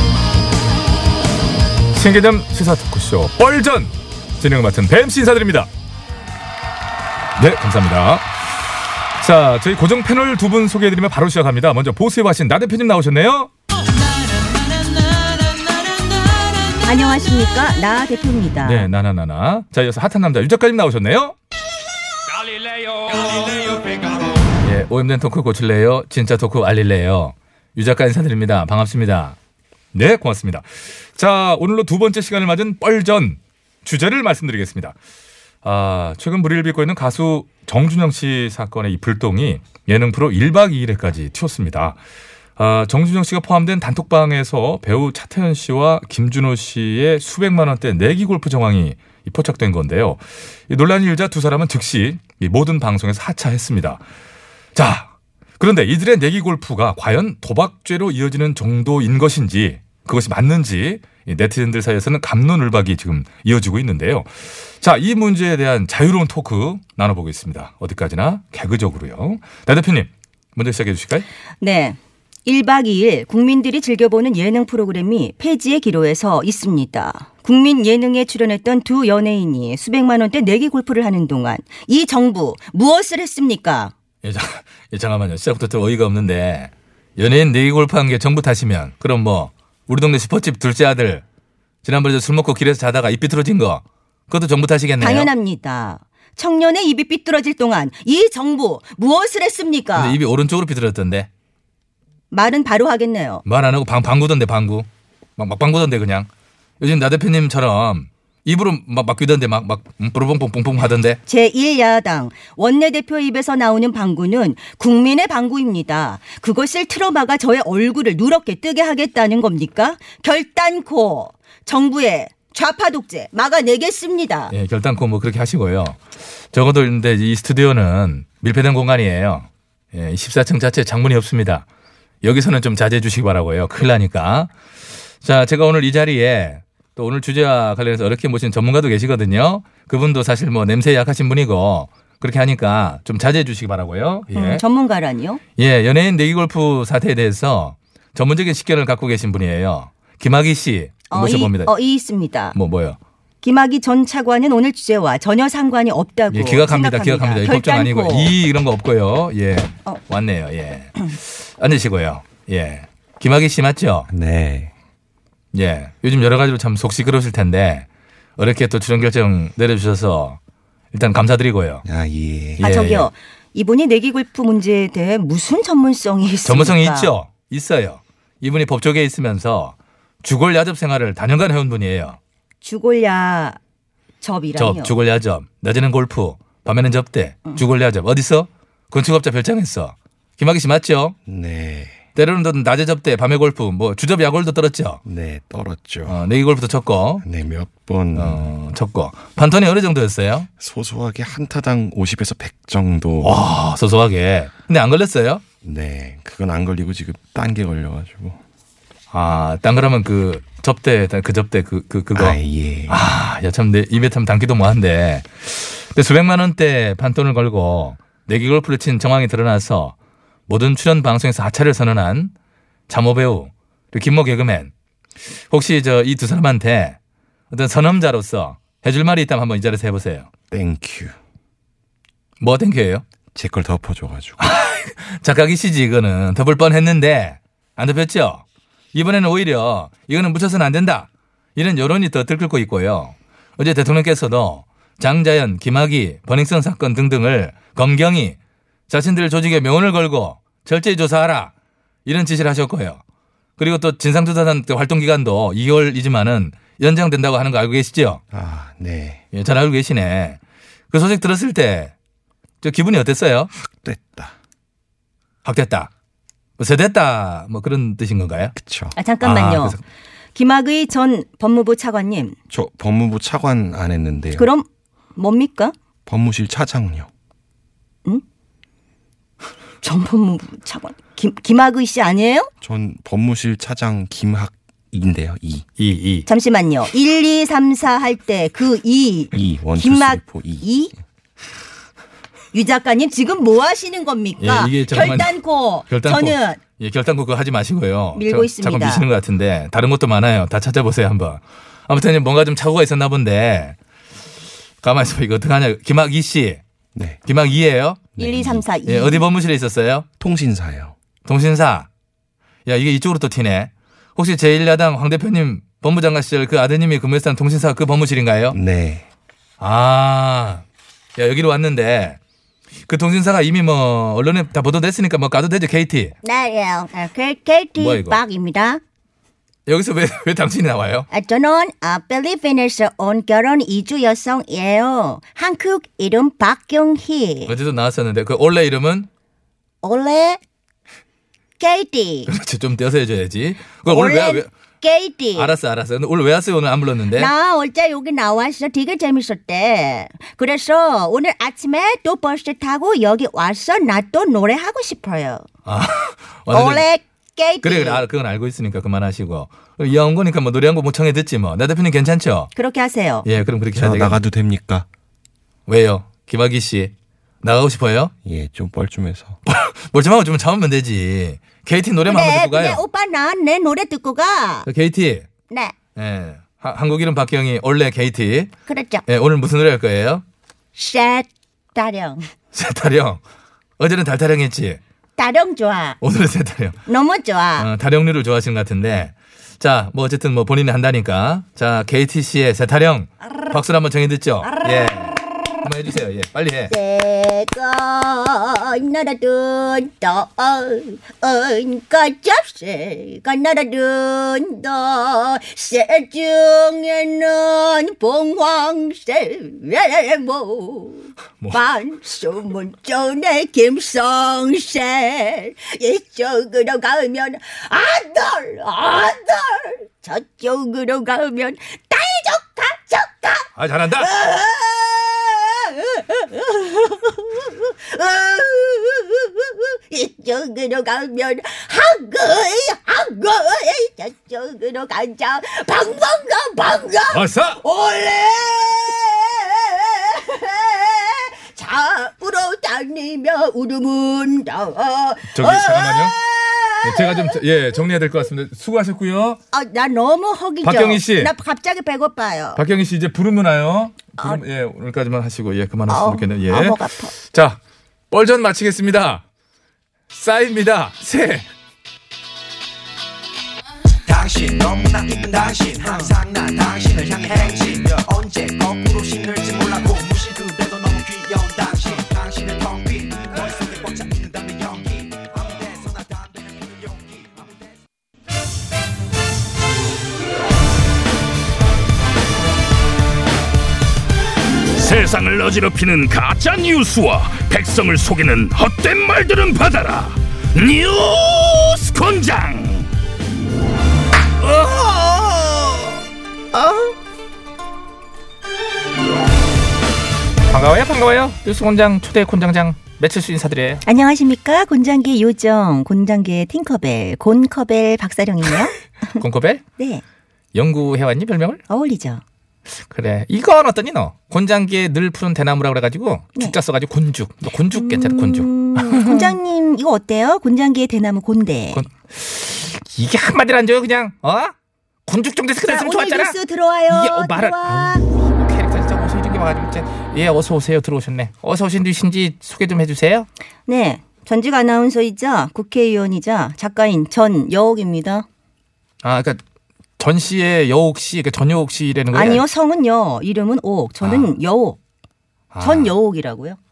신개념 시사 토크쇼 뻘전 진행을 맡은 뱀씨 인사드립니다. 네 감사합니다. 자 저희 고정 패널 두 분 소개해드리면 바로 시작합니다. 먼저 보수의 화신 나 대표님 나오셨네요. 안녕하십니까 나 대표입니다. 네 나나나나. 자 이어서 핫한 남자 유 작가님 나오셨네요. 예 오염된 토크 고칠래요. 진짜 토크 알릴래요. 유 작가 인사드립니다. 반갑습니다. 네 고맙습니다. 자 오늘로 두 번째 시간을 맞은 뻘전 주제를 말씀드리겠습니다. 아, 최근 불의를 빚고 있는 가수 정준영 씨 사건의 이 불똥이 예능 프로 1박 2일에까지 튀었습니다. 아, 정준영 씨가 포함된 단톡방에서 배우 차태현 씨와 김준호 씨의 수백만 원대 내기 골프 정황이 이 포착된 건데요. 이 논란이 일자 두 사람은 즉시 이 모든 방송에서 하차했습니다. 자, 그런데 이들의 내기 골프가 과연 도박죄로 이어지는 정도인 것인지 그것이 맞는지 이 네티즌들 사이에서는 감론을박이 지금 이어지고 있는데요. 자, 이 문제에 대한 자유로운 토크 나눠보겠습니다. 어디까지나 개그적으로요. 나 대표님, 먼저 시작해 주실까요? 네. 1박 2일 국민들이 즐겨보는 예능 프로그램이 폐지의 기로에서 있습니다. 국민 예능에 출연했던 두 연예인이 수백만 원대 내기 골프를 하는 동안 이 정부 무엇을 했습니까? 예, 잠, 예, 잠깐만요. 시작부터 좀 어이가 없는데 연예인 내기 골프한 게 정부 탓이면 그럼 뭐 우리 동네 슈퍼집 둘째 아들 지난번에 술 먹고 길에서 자다가 입 삐뚤어진 거 그것도 정부 탓이겠네요. 당연합니다. 청년의 입이 삐뚤어질 동안 이 정부 무엇을 했습니까? 근데 입이 오른쪽으로 삐뚤어졌던데 말은 바로 하겠네요. 말 안 하고 방 방구던데 방구 막, 막 방구던데 그냥 요즘 나 대표님처럼 입으로 막 막 귀던데 막막 뽀로뽕뽕뽕뽕 하던데 제1야당 원내대표 입에서 나오는 방구는 국민의 방구입니다. 그것을 틀어막아 저의 얼굴을 누렇게 뜨게 하겠다는 겁니까? 결단코 정부의 좌파 독재 막아내겠습니다. 예, 결단코 뭐 그렇게 하시고요. 적어도 근데 이 스튜디오는 밀폐된 공간이에요. 예, 14층 자체 장문이 없습니다. 여기서는 좀 자제해 주시기 바라고요. 큰일 나니까. 자, 제가 오늘 이 자리에 또 오늘 주제와 관련해서 어렵게 모신 전문가도 계시거든요. 그분도 사실 뭐 냄새에 약하신 분이고 그렇게 하니까 좀 자제해 주시기 바라고요. 예. 음, 전문가라니요? 예, 연예인 내기골프 사태에 대해서 전문적인 식견을 갖고 계신 분이에요. 김학의 씨 어, 이, 모셔봅니다. 어, 이 있습니다. 뭐 뭐요? 김학의 전 차관은 오늘 주제와 전혀 상관이 없다고 예, 기각합니다. 뭐, 생각합니다. 기각합니다. 이 법정 결단코. 아니고 이 이런 거 없고요. 예. 어. 왔네요. 예. 앉으시고요. 예. 김학의 씨 맞죠? 네. 예. 요즘 여러 가지로 참 속 시끄러우실 텐데 어렵게 또 출연 결정 내려주셔서 일단 감사드리고요. 아, 예. 아 예, 저기요. 이분이 내기 골프 문제에 대해 무슨 전문성이 있습니까? 전문성이 있죠? 있어요. 이분이 법조계에 있으면서 주골 야접 생활을 다년간 해온 분이에요. 주골야 접이라니요. 접, 주골 야접. 낮에는 골프, 밤에는 접대. 주골 야접. 어디서? 건축업자 별장에서. 김학의 씨 맞죠? 네. 때로는 또 낮에 접대, 밤에 골프, 뭐 주접 야골도 떨었죠. 네, 떨었죠. 어, 내기 골프도 쳤고, 네, 몇 번. 어, 쳤고. 판턴이 어느 정도였어요? 소소하게 한타당 50에서 100 정도. 와, 아, 소소하게. 근데 안 걸렸어요? 네. 그건 안 걸리고 지금 딴 게 걸려가지고. 아, 딴 거라면 그 접대, 그 접대, 그, 그, 그거. 아, 예. 아, 야, 참, 내 입에 참 담기도 뭐한데. 근데 수백만 원대 판돈을 걸고 내기 골프를 친 정황이 드러나서 모든 출연 방송에서 하차를 선언한 자모 배우, 그리고 김모 개그맨. 혹시 저 이 두 사람한테 어떤 선험자로서 해줄 말이 있다면 한번 이 자리에서 해보세요. 땡큐. 뭐 땡큐예요? 제 걸 덮어줘가지고. 작가기시지 이거는 덮을 뻔했는데 안 덮였죠. 이번에는 오히려 이거는 묻혀서는 안 된다. 이런 여론이 더 들끓고 있고요. 어제 대통령께서도 장자연, 김학의, 버닝썬 사건 등등을 검경이 자신들 조직에 명운을 걸고 철저히 조사하라 이런 지시를 하셨고요. 그리고 또 진상조사단 그 활동 기간도 2월이지만은 연장된다고 하는 거 알고 계시죠? 아, 네. 예, 잘 알고 계시네. 그 소식 들었을 때 저 기분이 어땠어요? 됐다. 확됐다. 뭐 세됐다. 뭐 그런 뜻인 건가요? 그쵸. 아 잠깐만요. 아, 그래서- 네. 김학의 전 법무부 차관님. 저 법무부 차관 안 했는데요. 그럼 뭡니까? 법무실 차장요. 전 법무부 차관 김 김학의 씨 아니에요? 전 법무실 차장 김학인데요. 이. 이, 이. 잠시만요. 1, 2, 3, 4 할 때 그 이 이. 원투 김학 쓰리 포 이. 이 유 작가님 지금 뭐 하시는 겁니까? 예, 이게 잠깐만- 결단코, 결단코. 저는 예, 결단코 그거 하지 마시고요. 밀고 자- 있습니다. 자꾸 미시는 것 같은데 다른 것도 많아요. 다 찾아보세요 한번. 아무튼 뭔가 좀 착오가 있었나 본데 가만 있어 봐 이거 어떡하냐. 김학이 씨, 네. 김학이예요. 1, 2, 3, 4, 2. 예, 어디 법무실에 있었어요? 통신사요. 동신사. 야 이게 이쪽으로 또 튀네. 혹시 제1야당 황 대표님 법무장관 시절 그 아드님이 근무했던 동신사 그 법무실인가요? 네. 아, 야 여기로 왔는데 그 동신사가 이미 뭐 언론에 다 보도됐으니까 뭐 가도 되죠 KT. 네, 나예요. 뭐야, KT 이거? 박입니다. 여기서 왜, 왜 당신이 나와요? 아, 저는 아, 필리핀에서 온 결혼 이주 여성이에요. 한국 이름 박경희. 어제도 나왔었는데 그 원래 이름은 원래 KT. 그렇지 좀 떼서 해줘야지. 그 오늘 왜, 원래 왜 KT. 알았어 알았어. 근데 오늘 왜 왔어요? 오늘 안 불렀는데. 나 어제 여기 나왔어. 되게 재밌었대. 그래서 오늘 아침에 또 버스 타고 여기 와서 나 또 노래하고 싶어요. 아, 완전- 원래 KT. 그래 아, 그래 알- 그건 알고 있으니까 그만하시고 이왕 거니까 뭐 노래 한 곡 뭐 청해 듣지 뭐. 나 대표님 괜찮죠? 그렇게 하세요. 예 그럼 그렇게 저 해야 되겠 나가도 됩니까? 왜요? 김학의 씨 나가고 싶어요? 예, 좀 뻘쭘해서. 멀쩡하고 좀 참으면 되지. KT 노래만 한번 근데, 듣고 근데 가요. 오빠 나 내 노래 듣고 가. 자, KT 네. 예 하- 한국 이름 박경희 원래 KT 그렇죠. 예 오늘 무슨 노래 할 거예요? 셋 다령. 세타령 어제는 달타령했지. 다령 좋아. 오늘은 세타령. 너무 좋아. 어, 다령류를 좋아하시는 것 같은데. 자, 뭐 어쨌든 뭐 본인이 한다니까. 자, KTC의 세타령 박수를 한번 정해 듣죠. 예. 한번 해주세요. 예, 빨리 해. 새가 날아든다 Ừ, 은가자 새가 날아든다 새 중에는 봉황새모 뭐. 반수문전의 김성새 이쪽으로 가면 아들 아들 저쪽으로 가면 딸 조카 조카 아, 잘한다. 이쪽으로 가면 한거이 한거이 저쪽으로 가자 방방가 방가 어서. 올레 좌우로 다니며 울음은다 어! 저기, 잠깐만요. 예, 제가 좀 예 정리해야 될 것 같습니다. 수고하셨고요. 아, 나 너무 허기져 박경희 씨. 나 갑자기 배고파요 박경희 씨 이제 부르면 와요. 부르면- 예 오늘까지만 하시고 예 아. 아우, 그만하시면 좋겠네요. 예. 아, 목 아파. 자 뻘전 마치겠습니다. 싸입니다. 새. 당신 너무나 이쁜 당신 항상 난 당신을 향해 행진 언제 거꾸로 신을지 몰라고 무심 그래도 너무 귀여운 당신 당신의 텅빈 머릿속에 꽉차 있는 담배 연기 아무 데서나 담배를 피는 용기 아무 데서나 세상을 어지럽히는 가짜 뉴스와 백성을 속이는 헛된 말들은 받아라. 뉴스 권장. 반가워요 반가워요. 뉴스 권장 초대 권장장 매칠수 인사드려요. 안녕하십니까 곤장기의 요정 곤장기의 팅커벨 곤커벨 박사령이네요 공코벨 네 연구해왔니 별명을? 어울리죠 그래 이건 어떠니 너 곤장기에 늘 푸른 대나무라 그래가지고 네. 죽자 써가지고 곤죽 너 곤죽 괜찮아 곤죽 음, 곤장님 이거 어때요? 곤장기의 대나무 곤대. 곤- 이게 한마디로 안 줘요 그냥 어 곤죽 정도 자, 스크랬으면 오늘 좋았잖아 뉴스 들어와요. 이게 어, 말을- 들어와. 캐릭터 진짜 어서 이쪽에 와가지고 진짜 예 어서 오세요 들어오셨네 어서 오신 분이신지 소개 좀 해주세요 네, 전직 아나운서이자 국회의원이자 작가인 전 여옥입니다. 아 그러니까 전 씨의 여옥 씨 그러니까 전여옥 씨라는 거예요 아니요, 성은요, 이름은 옥, 저는 여옥, 아, 전 여옥이라고요.